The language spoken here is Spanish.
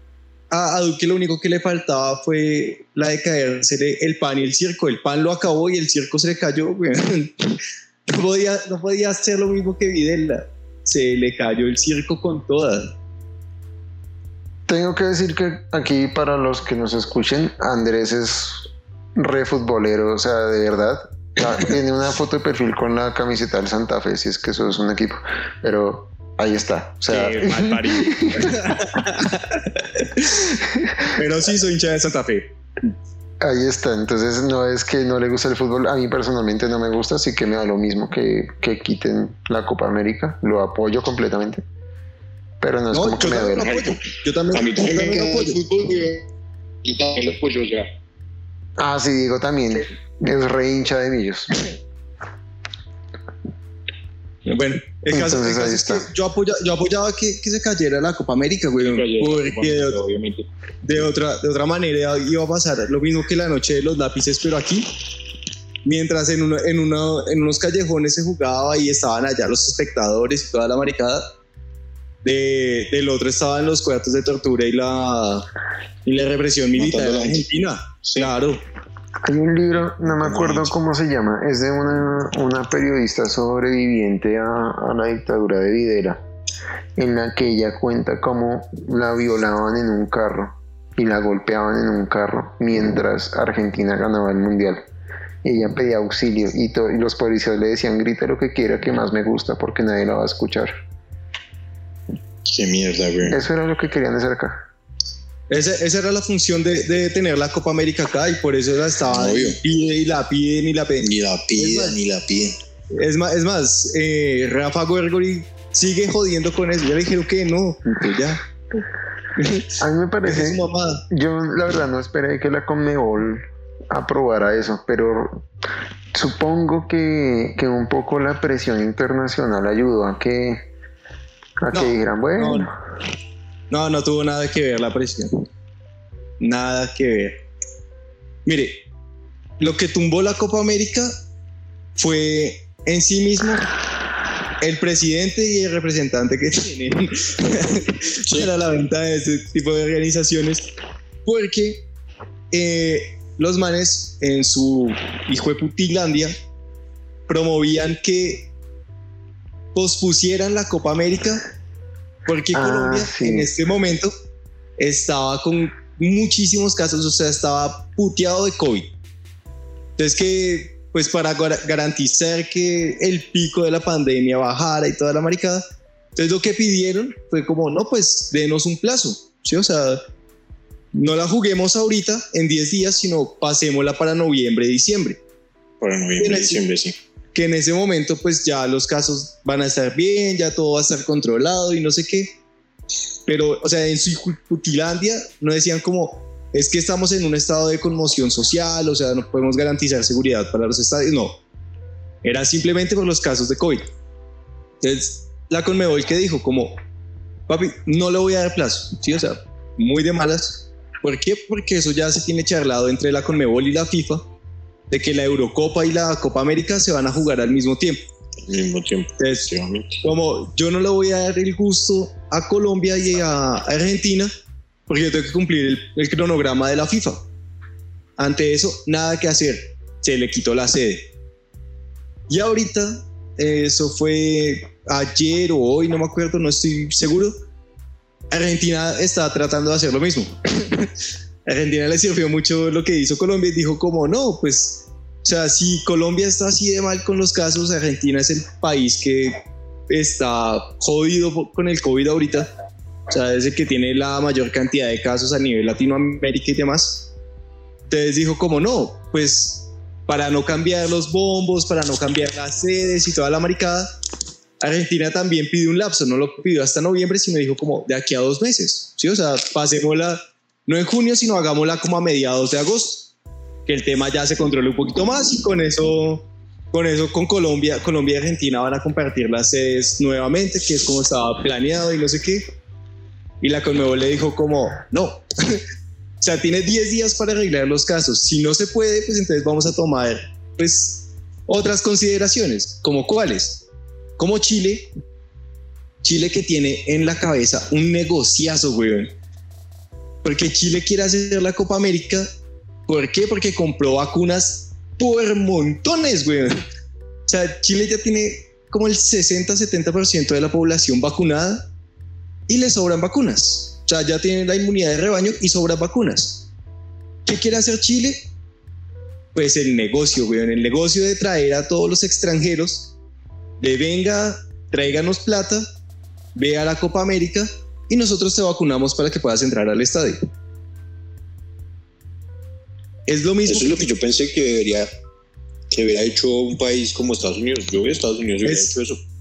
a, Duque lo único que le faltaba fue la de caerse el pan y el circo. El pan lo acabó y el circo se le cayó, No podía, no podía hacer lo mismo que Videla se le cayó el circo con todas. Tengo que decir que aquí para los que nos escuchen, Andrés es re futbolero, o sea, de verdad. Tiene una foto de perfil con la camiseta del Santa Fe, si es que eso es un equipo, pero ahí está. O sea, pero sí soy hincha de Santa Fe. Ahí está, entonces no es que no le guste el fútbol, a mí personalmente no me gusta, así que me da lo mismo que, que quiten la Copa América, lo apoyo completamente, pero no es como que me duele. Yo también, a mí también, lo apoyo. Fútbol, yo también lo apoyo ya. Ah, sí, digo también, es re hincha de millos. Bueno, el caso, es que yo, yo apoyaba que, se cayera la Copa América, güey, porque de, otra, de otra manera iba a pasar lo mismo que la noche de los lápices, pero aquí, mientras en, uno, en, en unos callejones se jugaba y estaban allá los espectadores y toda la maricada, de, del otro estaban los cuartos de tortura y la, y la represión militar en Argentina. Claro. Hay un libro, no me acuerdo cómo se llama, es de una, una periodista sobreviviente a, la dictadura de Videla, en la que ella cuenta cómo la violaban en un carro y la golpeaban en un carro mientras Argentina ganaba el mundial. Ella pedía auxilio y, y los policías le decían grita lo que quiera que más me gusta porque nadie la va a escuchar. Qué mierda, güey. Eso era lo que querían hacer acá. Esa, era la función de, tener la Copa América acá y por eso la estaba pide y la piden y la piden. Ni la piden, ni la piden. Es más, es más eh, Rafa Gorgori sigue jodiendo con eso. Ya le dijeron que no, pues ya. A mí me parece. Yo, la verdad, no esperé que la Conmebol aprobara eso, pero supongo que, que un poco la presión internacional ayudó a que, a que dijeran, bueno. No, no tuvo nada que ver la presión. Nada que ver. Mire, lo que tumbó la Copa América fue en sí mismo el presidente y el representante que tienen para la venta de este tipo de organizaciones, porque eh, los manes en su hijo de Putilandia promovían que pospusieran la Copa América porque ah, Colombia en este momento estaba con muchísimos casos, o sea, estaba puteado de COVID. Entonces que, pues para garantizar que el pico de la pandemia bajara y toda la maricada, entonces lo que pidieron fue como, no, pues denos un plazo, ¿sí? O sea, no la juguemos ahorita en 10 días, sino pasémosla para noviembre, diciembre. Para noviembre, diciembre, sí que en ese momento pues ya los casos van a estar bien, ya todo va a estar controlado y no sé qué. Pero, o sea, en su Putilandia no decían como, es que estamos en un estado de conmoción social, o sea, no podemos garantizar seguridad para los estadios. No, era simplemente por los casos de COVID. Entonces, la Conmebol que dijo como, papi, no le voy a dar plazo, ¿sí? O sea, muy de malas. ¿Por qué? Porque eso ya se tiene charlado entre la Conmebol y la FIFA de que la Eurocopa y la Copa América se van a jugar al mismo tiempo. Al mismo tiempo. como yo no le voy a dar el gusto a Colombia y a Argentina, porque yo tengo que cumplir el, cronograma de la FIFA. Ante eso, nada que hacer. Se le quitó la sede. Y ahorita, eso fue ayer o hoy, no me acuerdo, no estoy seguro. Argentina está tratando de hacer lo mismo. Argentina le sirvió mucho lo que hizo Colombia y dijo como no, pues, o sea, si Colombia está así de mal con los casos, Argentina es el país que está jodido con el COVID ahorita. O sea, es el que tiene la mayor cantidad de casos a nivel Latinoamérica y demás. Entonces dijo como no, pues para no cambiar los bombos, para no cambiar las sedes y toda la maricada, Argentina también pidió un lapso, no lo pidió hasta noviembre, sino dijo como de aquí a dos meses, ¿sí? O sea, pasémosla, no en junio, sino hagámosla como a mediados de agosto, que el tema ya se controle un poquito más y con eso, con eso con Colombia, Colombia y Argentina van a compartir las sedes nuevamente, que es como estaba planeado y no sé qué. Y la Conmebol le dijo como, no, o sea, tiene 10 días para arreglar los casos. Si no se puede, pues entonces vamos a tomar pues otras consideraciones, como cuáles como Chile, Chile que tiene en la cabeza un negociazo, güey. Porque Chile quiere hacer la Copa América. ¿Por qué? Porque compró vacunas por montones, güey. O sea, Chile ya tiene como el 60-70% de la población vacunada y le sobran vacunas. O sea, ya tiene la inmunidad de rebaño y sobran vacunas. ¿Qué quiere hacer Chile? Pues el negocio, güey. El negocio de traer a todos los extranjeros de venga, tráiganos plata, ve a la Copa América y nosotros te vacunamos para que puedas entrar al estadio. Es lo mismo. Eso es lo que yo pensé que debería que hubiera hecho un país como Estados Unidos. Yo Estados Unidos hubiera hecho eso.